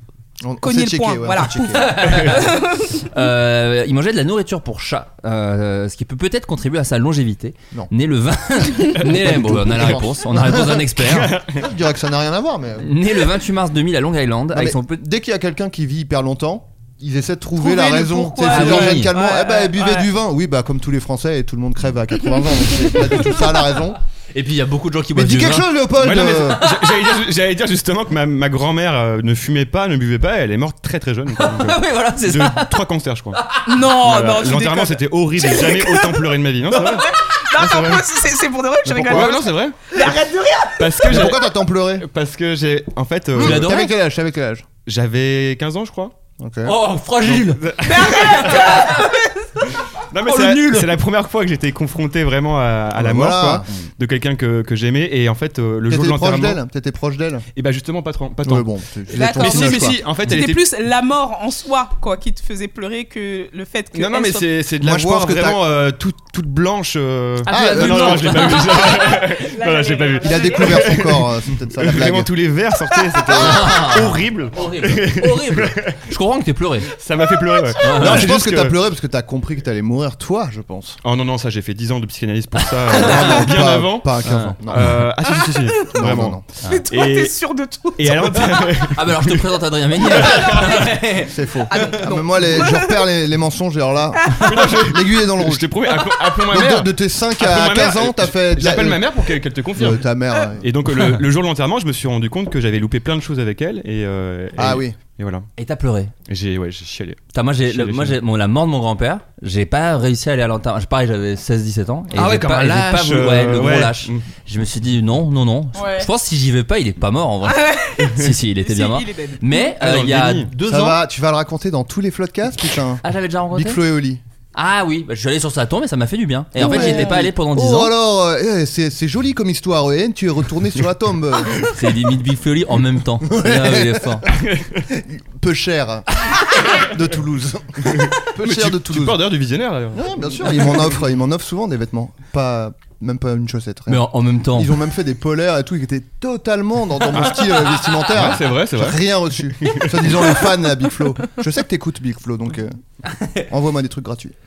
On- on cogné s'est le checké, point, ouais, on voilà. s'est checké. Euh, il mangeait de la nourriture pour chat, euh, ce qui peut peut-être contribuer à sa longévité. Non. Né le 20. né le- bon, on a la Non. réponse, on a la réponse d'un expert. Je dirais que ça n'a rien à voir, mais. né le 28 mars 2000 à Long Island, Ah, Non, avec mais son petit. Dès qu'il y a quelqu'un qui vit hyper longtemps, ils essaient de trouver, Trouver la le raison. pourquoi. Tu sais, C'est Ah genre oui. Jeanne Calment, Ouais, eh ben, ouais, buvez ouais. du vin. Oui, bah comme tous les Français, et tout le monde crève à 80 ans. donc C'est pas du tout ça la raison. Et puis il y a beaucoup de gens qui Mais boivent dis du quelque vin. chose, Léopold Ouais, non, mais euh, j'a- j'allais, dire, j'allais dire justement que ma, ma grand-mère euh, ne fumait pas, ne buvait pas, elle est morte très très jeune. quoi. Donc, euh, Ah oui, voilà, c'est ça. de trois cancers, je crois. Non, Voilà. non, tu L'enterrement, déconnes. c'était horrible. J'ai jamais autant pleuré de ma vie. Non, c'est vrai. ah, Non, non, moi, c'est c'est pour de vrai que je Ouais, rigole. ouais, non, c'est vrai. Parce que mais j'ai. pourquoi t'as tant pleuré Parce que j'ai. En fait, euh, Tu l'as adoré T'avais quel âge T'avais quel âge j'avais 15 ans, je crois. Ok. Oh, fragile Non, mais Oh, c'est, le la, nul c'est la première fois que j'étais confronté vraiment à, à la Bah, mort voilà. quoi, de quelqu'un que, que j'aimais. Et en fait, euh, le jour de T'étais proche l'enterrement. d'elle T'étais proche d'elle Et bah, justement, pas, trop, pas tant. Ouais, bon. tu- tu l'as D'accord. ton mais si, soulage, mais quoi. si, en fait, elle C'était était. plus la mort en soi, quoi, qui te faisait pleurer que le fait que. Non, non, elle mais soit- c'est, c'est de la Moi, je voir pense que t'as- vraiment euh, toute, toute blanche. euh, Ah, tu l'as Ah, vu, non, non, non. non, je l'ai pas vu. Là, Voilà, je l'ai pas vu. Il a découvert son corps, euh, c'est peut-être ça la Vraiment, blague. Ah. tous les verres sortaient. C'était horrible. Ah, Horrible, horrible. Je comprends que t'aies pleuré. Ça m'a fait pleurer, ouais. Non, je c'est pense juste que t'as pleuré parce que t'as compris que t'allais mourir, toi, je pense. Oh non, non, ça, j'ai fait 10 ans de psychanalyse pour ça. euh, bien Pas- avant. Pas à 15 ans. Non. Euh, ah, si, si, si, si, Non, Vraiment. non, non. Mais toi, Et- t'es sûr de tout. Et à l'enterrement. Ah bah alors je te présente Adrien Méniel. C'est faux. Ah, mais moi, les- je repère les, les mensonges, et alors là, l'aiguille est dans le je rouge. t'ai prouvé, appelons appelons ma Donc, mère. de, de tes 5 Appelons à ma 15 mère. ans, t'as fait. de la- J'appelle ma mère hein. pour qu'elle qu'elle te euh, confirme. ta mère. ouais. Et donc le, le jour de l'enterrement, je me suis rendu compte que j'avais loupé plein de choses avec elle et euh, et- Ah oui. et voilà. Et t'as pleuré. Et J'ai ouais, j'ai chialé. Putain, moi, j'ai, Chez le- les moi filles. j'ai, bon, la mort de mon grand-père, j'ai pas réussi à aller à l'enterrement. Je- Pareil, j'avais 16-17 ans. Et Ah ouais, j'ai comme pas, un j'ai lâche, pas voulu- ouais, le euh, gros ouais. lâche. Mm. Je me suis dit non, non, non. Je- Ouais. Je pense que si j'y vais pas, il est pas mort en vrai. si, si, il était Si, bien mort. il est dead. Mais Ah, euh, dans le il y a déni. deux Ça ans. va, tu vas le raconter dans tous les floodcasts, putain. Ah, j'avais déjà rencontré Big Flo et Oli. Ah oui, bah, je suis allé sur sa tombe et ça m'a fait du bien. Et en fait, Ouais. j'y étais pas allé pendant 10 Oh ans. alors, euh, eh, c'est c'est joli comme histoire, Ehen, tu es retourné sur la tombe. euh, C'est limite Big Fleury en même temps. Ah, oui, il est fort. Peu cher de Toulouse. Peu Mais cher tu, de tu Toulouse. portes d'ailleurs du visionnaire d'ailleurs. Ouais, bien sûr, ils m'en offrent, ils m'en offrent souvent des vêtements. Pas, même pas une chaussette. rien. Mais en, en même temps. Ils ont même fait des polaires et tout, qui étaient totalement dans, dans mon style euh, vestimentaire. Ouais, c'est vrai, c'est J'ai vrai. rien reçu. Soit disant le fan à Big Flo. Je sais que t'écoutes Big Flo, donc euh, envoie-moi des trucs gratuits.